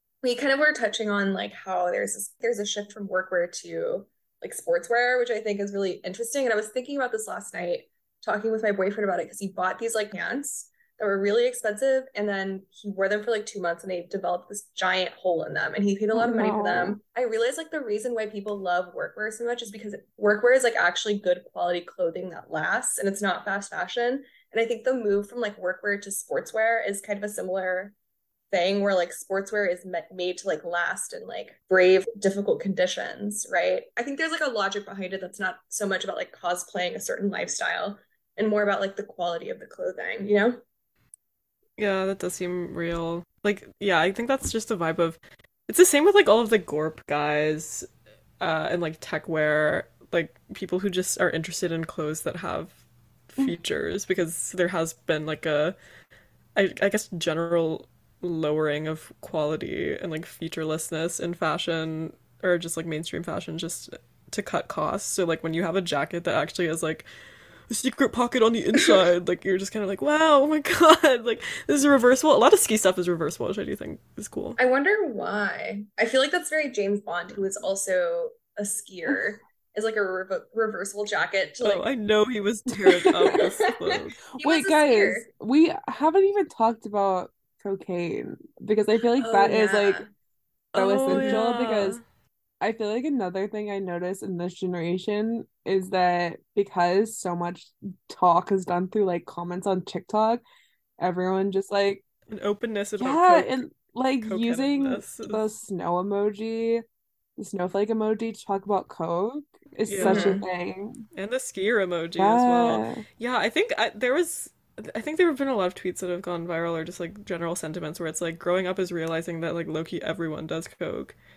we kind of were touching on like how there's this, there's a shift from workwear to like sportswear which I think is really interesting and I was thinking about this last night talking with my boyfriend about it because he bought these like pants that were really expensive and then he wore them for like two months and they developed this giant hole in them and he paid a lot of money for them. Oh, I realized like the reason why people love workwear so much is because workwear is like actually good quality clothing that lasts and it's not fast fashion. And i think the move from like workwear to sportswear is kind of a similar thing where like sportswear is made to like last and like brave difficult conditions right? I think there's like a logic behind it that's not so much about like cosplaying a certain lifestyle and more about like the quality of the clothing, you know? Yeah, that does seem real. Like, yeah, I think that's just a vibe of it's the same with like all of the Gorp guys uh and like tech wear, like people who just are interested in clothes that have mm. features because there has been like a I, I guess general lowering of quality and like featurelessness in fashion or just like mainstream fashion just to cut costs. So like when you have a jacket that actually is like secret pocket on the inside. like you're just kind of like, wow, oh my god, like this is reversible. A lot of ski stuff is reversible, which I do think is cool. I wonder why. I feel like that's very James Bond, who is also a skier. Is like a re- reversible jacket. To, oh, like... Oh, I know he was up this Wait, guys, we haven't even talked about cocaine because I feel like oh, that yeah. is like oh, so oh, essential yeah. because I feel like another thing I notice in this generation is that because so much talk is done through like comments on TikTok, everyone just like an openness about yeah, coke, and like using the snow emoji, the snowflake emoji to talk about coke is yeah. such a mm-hmm. thing, and the skier emoji yeah. as well. Yeah, I think I, there was. I think there have been a lot of tweets that have gone viral or just like general sentiments where it's like growing up is realizing that like Loki everyone does coke